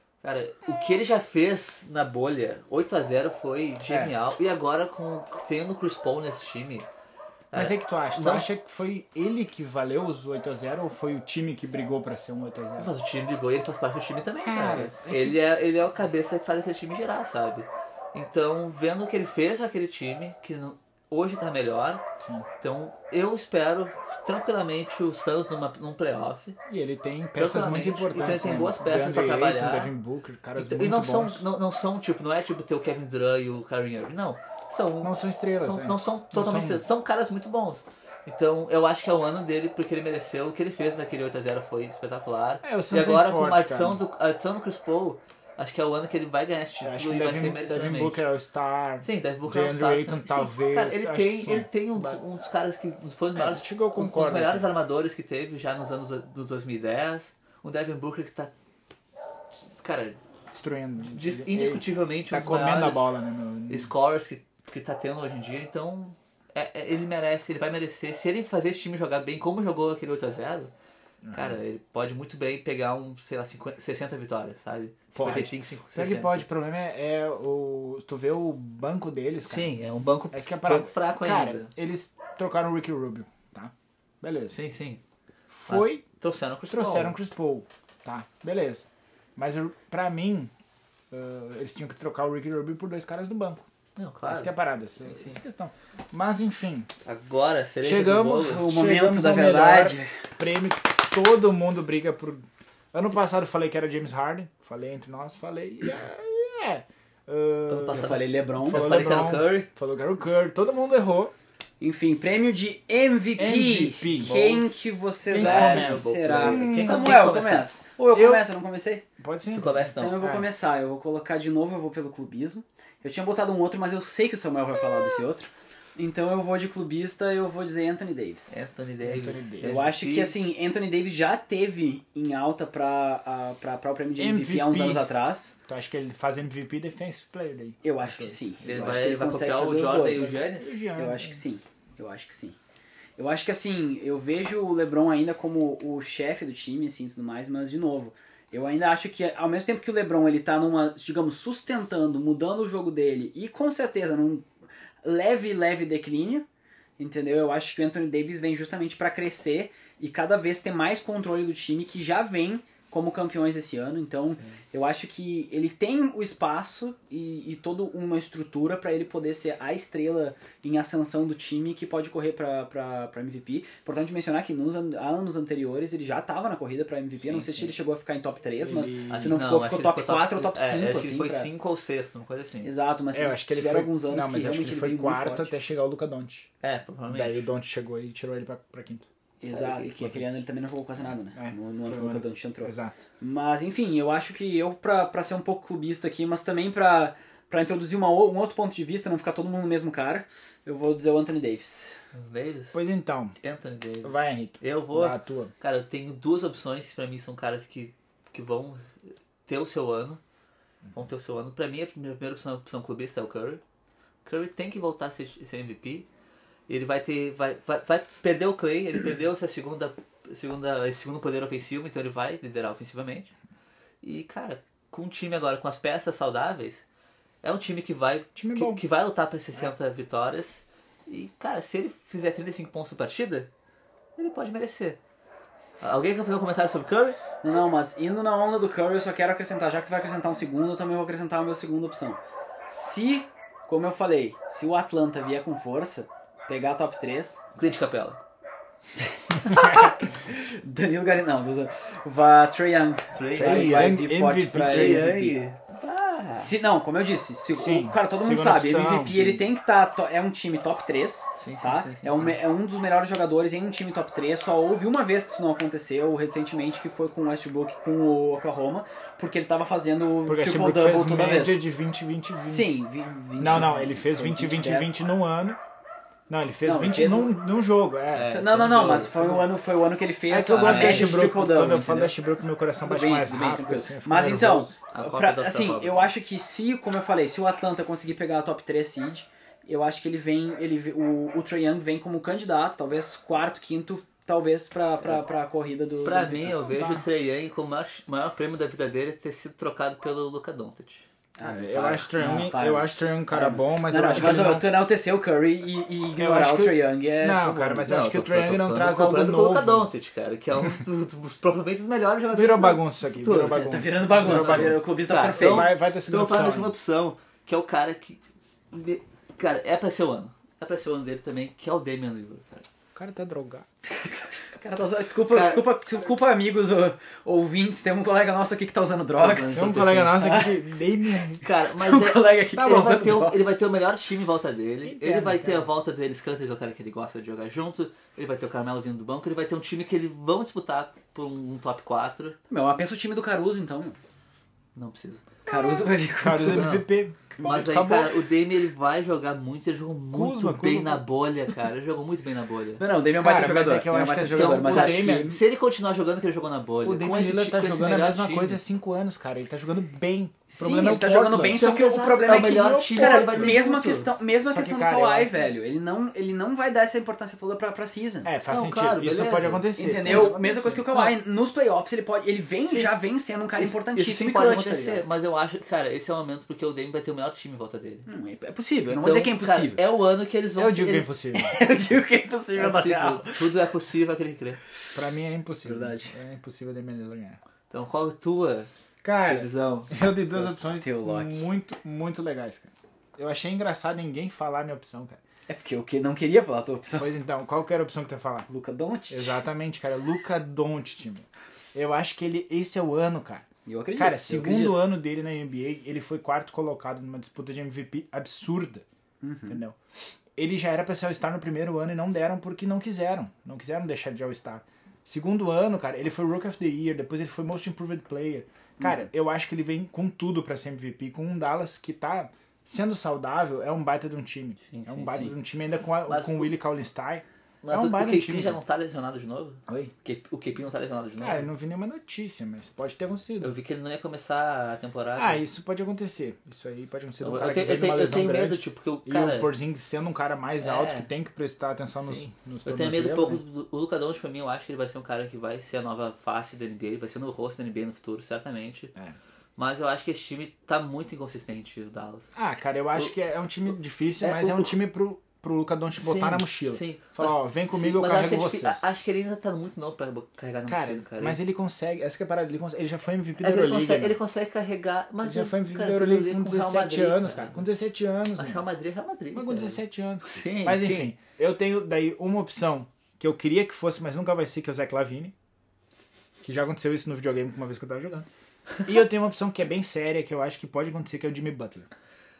Cara, o que ele já fez na bolha, 8x0, foi É. genial. E agora, com, tendo o Chris Paul nesse time. Mas é que tu acha? Tu Não. acha que foi ele que valeu os 8x0 ou foi o time que brigou pra ser um 8x0? Mas o time brigou e ele faz parte do time também, Cara, cara. Ele, é, ele é o cabeça que faz aquele time girar, sabe? Então, vendo o que ele fez com aquele time, que não- hoje tá melhor, Sim. então eu espero tranquilamente o Suns numa, num playoff. E ele tem peças muito Tranquilamente. importantes. Então ele tem né? boas peças pra DeAndre Ayton, trabalhar. Devin Booker, caras Então, muito e não são, bons. não, não são, tipo, não é tipo ter o Kevin Durant e o Kyrie Irving, não. São, Não são estrelas, são- é. não são Não totalmente são- estrelas, são caras muito bons. Então, eu acho que é o ano dele, porque ele mereceu. O que ele fez naquele 8x0 foi espetacular. É, o e Suns agora, vem com a forte, adição, do, a adição do Chris Paul, acho que é o ano que ele vai ganhar esse Eu Acho título que e vai ser Devin, Devin merecidamente. Booker é o star. Sim, Devin Booker é um DeAndre star Ayton, também. Sim, talvez, Cara, ele acho que tem, sim. ele tem um, dos, um dos caras que foi um dos maiores, acho que eu um dos concordo, melhores cara. armadores que teve já nos anos dos 2010. Um Devin Booker que tá... Cara, Destruindo. diz- Ele- indiscutivelmente Tá um dos comendo a maiores bola, né, meu? scores que, que tá tendo hoje em dia, então é- é- ele merece, ele vai merecer. Se ele fazer esse time jogar bem como jogou aquele 8x0, Uhum. cara, ele pode muito bem pegar um, sei lá, 50, 60 vitórias, sabe? Pode. 55, 50, Será que pode? O problema é, é o. Tu vê o banco deles, cara. Sim, é um banco, Essa que é a parada. banco fraco cara, ainda. eles trocaram o Ricky Rubio, tá? Beleza. Sim, sim. Mas Foi, Trouxeram o Chris Paul. trouxeram o Chris Paul, tá? Beleza. Mas eu- pra mim, ah, eles tinham que trocar o Ricky Rubio por dois caras do banco. Não, claro. Essa que é a parada, essa, essa questão. Mas enfim, Agora, cereja chegamos, do bolo. O momento chegamos da ao melhor verdade. Prêmio que todo mundo briga por. Ano passado eu falei que era James Harden, falei entre nós, falei. e É. é. Ah, Ano Eu passado- falei LeBron. Eu falei que era o LeBron. Curry. Falou que era o Curry, todo mundo errou. Enfim, prêmio de MVP. MVP. Quem que vocês Quem acham que começa? será? Hum, quem Samuel, começa? começa. Ou eu, Eu- começo, eu não comecei? Pode sim. Tu começa Então eu então. vou É. começar, eu vou colocar de novo, eu vou pelo clubismo. Eu tinha botado um outro, mas eu sei que o Samuel vai falar desse outro. Então eu vou de clubista, eu vou dizer Anthony Davis. É, Anthony Davis. Anthony Davis. Eu acho que Esse- assim, Anthony Davis já teve em alta pra, a, pra, pra o prêmio de MVP, há uns MVP. anos atrás. Tu acha Então, que ele faz MVP Defensive Player daí? Eu acho que sim. Ele eu vai, acho que ele vai consegue copiar o fazer os Jordan e o dois. Giannis? Giannis, Eu acho que sim. Eu acho que sim. Eu acho que assim, eu vejo o LeBron ainda como o chefe do time, assim, tudo mais, mas de novo, eu ainda acho que ao mesmo tempo que o LeBron ele tá numa, digamos, sustentando, mudando o jogo dele e com certeza num leve leve declínio, entendeu? Eu acho que o Anthony Davis vem justamente pra crescer e cada vez ter mais controle do time que já vem como campeões esse ano. Então, eu acho que ele tem o espaço e, e toda uma estrutura pra ele poder ser a estrela em ascensão do time que pode correr pra- pra pra MVP. Importante mencionar que nos an- anos anteriores ele já tava na corrida pra MVP. Eu não Sim, sei se sim. ele chegou a ficar em top 3, mas Ele- Acho se que não, ficou, acho ficou que top ele 4 ou top 5, é, acho que assim. ele foi pra- 5 ou 6, uma coisa assim. Exato, mas É, eu acho que ele tiveram foi. alguns anos não, mas que eu acho que realmente ele foi veio muito quarto forte. até chegar o Luca Doncic. É, provavelmente. Daí o Doncic chegou e tirou ele pra, pra quinto. Exato, e que aquele ano ele também não jogou quase nada, né? É, no, no foi ano que o um ano. Doncic entrou. Exato. Mas enfim, eu acho que eu, pra, pra ser um pouco clubista aqui, mas também pra, pra introduzir uma, o- um outro ponto de vista, não ficar todo mundo no mesmo cara, eu vou dizer o Anthony Davis. Davis? Pois então, Anthony Davis. vai, Henrique. Eu vou. Dá a tua. Cara, eu tenho duas opções que pra mim são caras que, que vão ter o seu ano. Vão ter o seu ano. Pra mim, a primeira, primeira opção, opção clubista é o Curry. Curry tem que voltar a ser, ser MVP. Ele vai ter. Vai, vai, vai perder o Clay, ele perdeu essa segunda, segunda, esse segundo poder ofensivo, então ele vai liderar ofensivamente. E, cara, com o time agora, com as peças saudáveis, é um time que vai. Time que, bom. que vai lutar pra 60 vitórias. E, cara, se ele fizer 35 pontos por partida, ele pode merecer. Alguém quer fazer um comentário sobre Curry? Não, não, mas indo na onda do Curry, eu só quero acrescentar, já que tu vai acrescentar um segundo, eu também vou acrescentar a minha segunda opção. Se, como eu falei, se o Atlanta vier com força, pegar top 3, Clint Capela. Danilo Galin... Não, Dusan. Vá Trae Young. Trae Vai- Young, vai vir MVP, forte pra Trae MVP. Se, não, como eu disse, se, Sim, o, cara, todo mundo segunda sabe, opção, MVP sim. ele tem que estar. é um time top 3, Sim, sim, tá? sim, sim, é, um, sim. me- é um dos melhores jogadores em um time top 3. Só houve uma vez que isso não aconteceu recentemente, que foi com o Westbrook com o Oklahoma, porque ele tava fazendo Porque o Westbrook triple-double fez toda média vez. de 20, 20, 20. Sim, vi- 20, Não, não, ele fez foi 20, 20, 10. 20 num ano. Não, ele fez Não, ele 20 fez um- num, num jogo, é. É. Não, não, não, Foi um mas jogo, foi o ano, foi o ano que Ah, ele fez. É, que eu a gosto do média de Westbrook. triple-double, Quando eu entendeu? falo do Westbrook, meu coração Tudo bate bem, mais tudo bem, rápido. tranquilo. assim, eu fico Mas então, nervoso. A Copa pra- das assim, Copas. eu acho que se, como eu falei, se o Atlanta conseguir pegar a top 3 seed, eu acho que ele vem, ele ve- o, o Trae Young vem como candidato, talvez quarto, quinto, talvez pra, pra, pra corrida do... É. Pra do- mim, eu vejo Tá. o Trae Young como o maior, maior prêmio da vida dele ter sido trocado pelo Luca Doncic. Ah, É, Eu para. acho o Trae Não, Young- para. eu acho o Trae Young um cara Para. bom, mas Não, eu não, acho que mas ele ó, não- tu enalteceu o Curry e, e ignorar acho o que- Trae Young é... Não, cara, mas eu acho que o tô- tô- Trae Young tô não falando- traz algo comparando com o Luca novo. Doncic, cara, que é um dos, dos- provavelmente dos melhores jogadores. Virou da- bagunça isso aqui, Tudo. virou bagunça. Tá virando bagunça, tá virando, o clubista tá Tá, ficando feio. Vai- vai ter segunda Então, para a opção né? segunda opção, que é o cara que. me- Cara, é pra ser o ano. É pra ser o ano dele também, que é o Damian Lillard, cara. O cara tá drogado. Cara, tá usando- desculpa, então- Cara- desculpa, desculpa, amigos ô- ouvintes, tem um colega nosso aqui que tá usando drogas. Tem um colega nosso aqui que nem me- Cara, mas Tem um é- colega aqui Tá que bom, tá vai usando ter o- drogas. ele vai ter o melhor time em volta dele. Entendo, ele vai ter a volta do Dennis Cantor, que é o cara que ele gosta de jogar junto. Ele vai ter o Carmelo vindo do banco. Ele vai ter um time que eles vão disputar por um, um top 4. Meu, mas pensa o time do Caruso, então. meu. Não precisa. Caruso vai vir com Cara, os tudo. MVP. Mas aí, acabou. cara, o Demi ele vai jogar muito. Ele jogou muito Kuzma, bem Kuzma. na bolha, cara. Ele jogou muito bem na bolha. Então, Não, não, o Damian Cara, vai ter mas jogador. é que eu Damian acho vai que ter esse jogador, é um mas bom acho que- Damian. se ele continuar jogando o que ele jogou na bolha, O com Damian esse Lillard ti- tá com esse jogando a melhor mesma time, coisa há 5 anos, cara. Ele tá jogando bem. O Sim, problema é ele o tá Portland. jogando bem, Então, só que o exato, problema é é o que. melhor time que ele cara, vai ter mesma junto. questão, mesma Só que, questão cara, do eu Kawhi, acho- velho. Ele não, ele não vai dar essa importância toda pra, pra season. É, faz Não, sentido. claro, Isso beleza. pode acontecer. Entendeu? Pode Mesma coisa que o Kawhi. Nos playoffs, ele, pode, ele vem, já vem sendo um cara Isso importantíssimo sim e pode clutch, tá acontecer, ligado? mas eu acho que, cara, esse é o momento porque o Dame vai ter o melhor time em volta dele. Hum, Não, é- é possível, eu não vou dizer Então, que é impossível. cara, é o ano que eles vão Eu digo que é eles- impossível. Eu digo que é impossível, na possível. real. Tudo é possível, aquele crer. Pra mim é impossível. Verdade. É impossível o Damian Lillard ganhar. Então, qual a tua Cara, previsão? eu dei duas opções Teu Loki. muito, muito legais, cara. Eu achei engraçado ninguém falar a minha opção, cara. É porque eu que- não queria falar a tua opção. Pois então, qual que era a opção que tu ia falar? Luca Doncic. Exatamente, cara. Luca Doncic, meu. Eu acho que ele esse é o ano, cara. Eu acredito. Cara, eu segundo acredito. ano dele na NBA, ele foi quarto colocado numa disputa de MVP absurda. Uhum. Entendeu? Ele já era pra ser All-Star no primeiro ano e não deram porque não quiseram. Não quiseram deixar de All-Star. Segundo ano, cara, ele foi Rook of the Year, depois ele foi Most Improved Player. Uhum. Cara, eu acho que ele vem com tudo pra ser MVP, com um Dallas que tá sendo saudável, é um baita de um time. Sim, é um sim, baita sim. de um time ainda com, a, Mas com o o- Willie Cauley-Stein. Mas É um o, o baita Kepin time. Ah, já não tá lesionado de novo? Oi? Ke- O Kepin não tá lesionado de novo? Cara, eu não vi nenhuma notícia, mas pode ter acontecido. Eu vi que ele não ia começar a temporada. Ah, isso pode acontecer. Isso aí pode acontecer. Um eu, cara eu tenho, que eu vem de uma tenho, eu lesão tenho grande. medo, tipo, que o E cara... o Porzingis sendo um cara mais É. alto que tem que prestar atenção nos, Sim. nos eu tenho medo um tornozelos, pouco né? do o Luca Doncic pra mim, eu acho que ele vai ser um cara que vai ser a nova face da NBA, ele vai ser o novo rosto da NBA no futuro, certamente. É. Mas eu acho que esse time tá muito inconsistente, o Dallas. Ah, cara, eu acho que é um time difícil, é, mas é o- um time pro, pro Luca Doncic botar Sim, na mochila. Sim. Falar, Mas- ó, vem comigo, sim, eu mas carrego acho que é vocês. difícil- a- Acho que ele ainda tá muito novo pra bo- carregar na cara, mochila, cara. mas ele consegue. Essa que é a parada, ele consegue, ele já foi MVP É da que ele, Euroliga. consegue, né? ele consegue carregar, mas Ele já ele- foi MVP cara, da Euroliga com o Real 17 Madrid, anos, cara. Com 17 anos. né? Mas mano. Real Madrid é Real Madrid. Mas com cara. 17 anos. Sim, mas sim. enfim, eu tenho daí uma opção que eu queria que fosse, mas nunca vai ser, que é o Zach Lavine. Que já aconteceu isso no videogame uma vez que eu tava jogando. E eu tenho uma opção que é bem séria, que eu acho que pode acontecer, que é o Jimmy Butler.